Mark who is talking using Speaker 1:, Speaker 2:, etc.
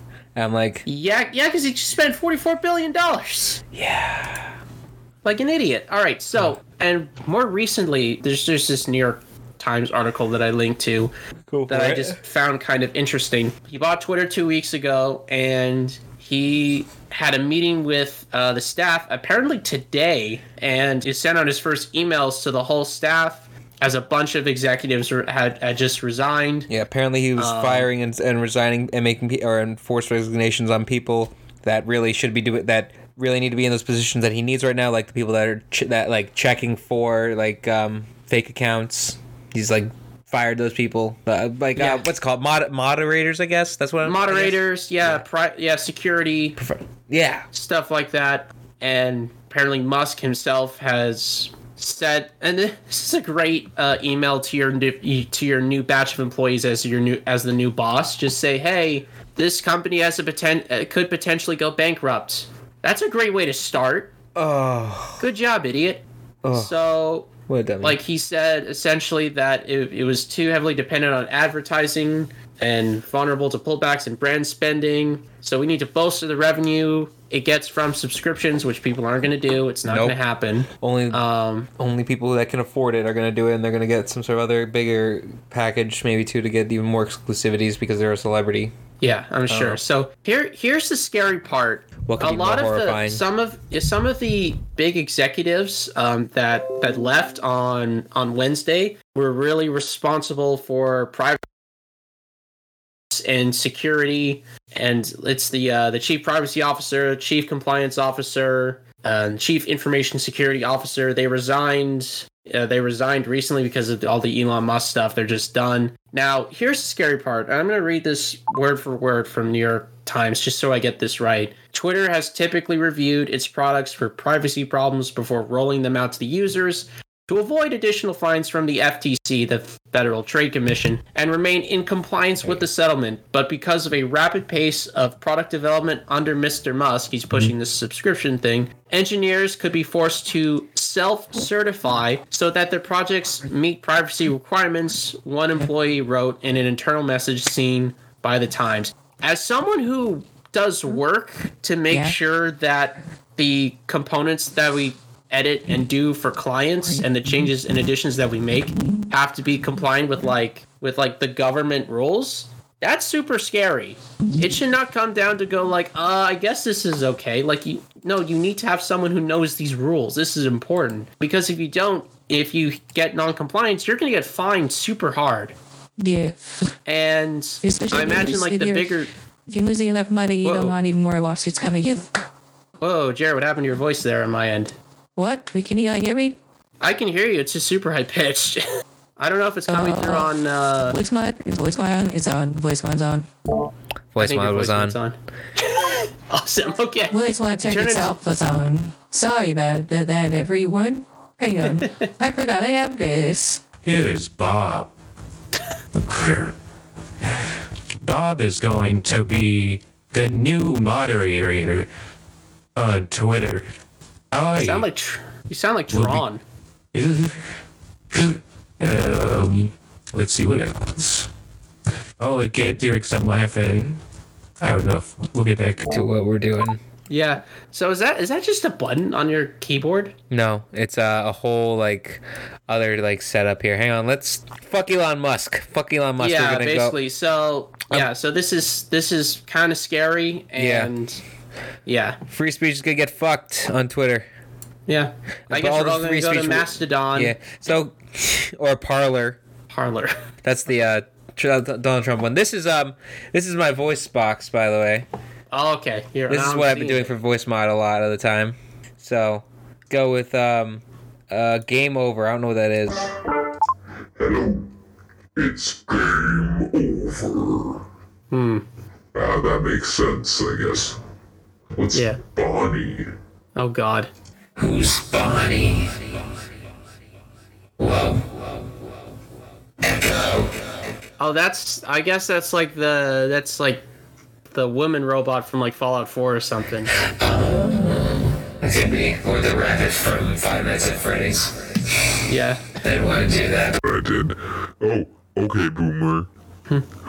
Speaker 1: And I'm like,
Speaker 2: Yeah, yeah, because he just spent forty-four billion dollars.
Speaker 1: yeah.
Speaker 2: like an idiot. All right, so and more recently, there's there's this New York Times article that I linked to
Speaker 1: Cool.
Speaker 2: that I just found kind of interesting. He bought Twitter two weeks ago, and he had a meeting with uh, the staff apparently today, and he sent out his first emails to the whole staff as a bunch of executives had, had just resigned.
Speaker 1: Yeah, apparently he was
Speaker 2: Um,
Speaker 1: firing and, and resigning and making or enforced resignations on people that really should be doing that really need to be in those positions that he needs right now, like the people that are ch- that like checking for like um, fake accounts. He's like fired those people, uh, like
Speaker 2: Yeah.
Speaker 1: uh, what's it called mod- moderators, I guess. That's what I'm,
Speaker 2: Moderators, yeah, pri- yeah, security,
Speaker 1: Yeah,
Speaker 2: stuff like that. And apparently, Musk himself has said, and this is a great uh, email to your new, to your new batch of employees as your new as the new boss. Just say, hey, this company has a poten- uh, could potentially go bankrupt. That's a great way to start.
Speaker 1: Oh,
Speaker 2: Good job, idiot. So
Speaker 1: what dummy.
Speaker 2: like he said essentially that it, it was too heavily dependent on advertising and vulnerable to pullbacks in brand spending so we need to bolster the revenue it gets from subscriptions which people aren't going to do it's not
Speaker 1: Nope.
Speaker 2: going to happen
Speaker 1: only
Speaker 2: um
Speaker 1: only people that can afford it are going to do it, and they're going to get some sort of other bigger package, maybe too, to get even more exclusivities because they're a celebrity.
Speaker 2: Yeah i'm sure. So here here's the scary part.
Speaker 1: What
Speaker 2: a lot of
Speaker 1: horrifying?
Speaker 2: the some of some of the big executives um, that that left on on Wednesday were really responsible for private and security and it's the uh, the chief privacy officer chief compliance officer uh, chief information security officer. They resigned uh, they resigned recently because of all the elon musk stuff they're just done now here's the scary part i'm going to read this word for word from new york times just so i get this right twitter has typically reviewed its products for privacy problems before rolling them out to the users to avoid additional fines from the FTC, the Federal Trade Commission, and remain in compliance with the settlement. But because of a rapid pace of product development under Mr. Musk, he's pushing this subscription thing, engineers could be forced to self certify so that their projects meet privacy requirements, one employee wrote in an internal message seen by the Times. As someone who does work to make
Speaker 3: Yeah.
Speaker 2: sure that the components that we edit and do for clients and the changes and additions that we make have to be compliant with like with like the government rules that's super scary it should not come down to go like uh i guess this is okay like you no you need to have someone who knows these rules this is important because if you don't if you get non-compliance you're gonna get fined super hard
Speaker 3: Yeah.
Speaker 2: and
Speaker 3: Especially
Speaker 2: i imagine
Speaker 3: if
Speaker 2: like the
Speaker 3: you're-
Speaker 2: bigger
Speaker 3: If you lose enough money, you
Speaker 2: Whoa.
Speaker 3: don't want even more lawsuits coming in.
Speaker 2: whoa jared what happened to your voice there on my end
Speaker 3: What? We can you not hear me?
Speaker 2: i can hear you it's just super high pitched i don't know if it's coming through
Speaker 3: Uh,
Speaker 2: on uh
Speaker 3: Voice mod? Is voice mod on? It's on. Voice mod's on.
Speaker 1: Voice
Speaker 2: think
Speaker 1: mod was
Speaker 2: voice
Speaker 1: on.
Speaker 2: mod's awesome. Okay.
Speaker 3: Voice mod check
Speaker 2: Turn it-
Speaker 3: itself was. Sorry about that, that everyone. Hang on. I forgot I have this.
Speaker 4: Here's Bob. Bob is going to be the new moderator on Twitter. I
Speaker 2: You sound like tr- you sound like
Speaker 4: Will be-
Speaker 2: Tron.
Speaker 4: um, let's see what else. Oh, I can't hear because I'm laughing. I don't know. We'll get back.
Speaker 1: To what we're doing.
Speaker 2: Yeah. So is that is that just a button on your keyboard?
Speaker 1: No, it's uh, a whole like other like setup here. Hang on, let's fuck Elon Musk. Fuck Elon Musk.
Speaker 2: yeah,
Speaker 1: we're gonna
Speaker 2: basically. So yeah, so this is this is kind of scary and yeah.
Speaker 1: go. Free speech is gonna get fucked on Twitter.
Speaker 2: Yeah. I guess
Speaker 1: all
Speaker 2: we're
Speaker 1: the
Speaker 2: all going
Speaker 1: free
Speaker 2: to go to Mastodon
Speaker 1: Yeah. So, or Parler.
Speaker 2: parler.
Speaker 1: That's the uh, Tr- Donald Trump one. This is um, this is my voice box, by the way.
Speaker 2: oh, okay. Here,
Speaker 1: This is what I've been doing
Speaker 2: it.
Speaker 1: for voice mod a lot of the time. So, go with um, uh, game over. I don't know what that is.
Speaker 5: Hello. It's game over. Hmm. Ah, that makes sense, I guess. What's
Speaker 2: Yeah.
Speaker 5: Bonnie?
Speaker 2: Oh God.
Speaker 4: Who's Bonnie? Whoa. Echo.
Speaker 2: Oh, that's. I guess that's like the. That's like the woman robot from like Fallout 4 or something.
Speaker 4: That could be. Or the rabbit from Five Nights at Freddy's.
Speaker 2: Yeah.
Speaker 4: They'd want to do that.
Speaker 5: I did. Oh, okay, Boomer. Hmm.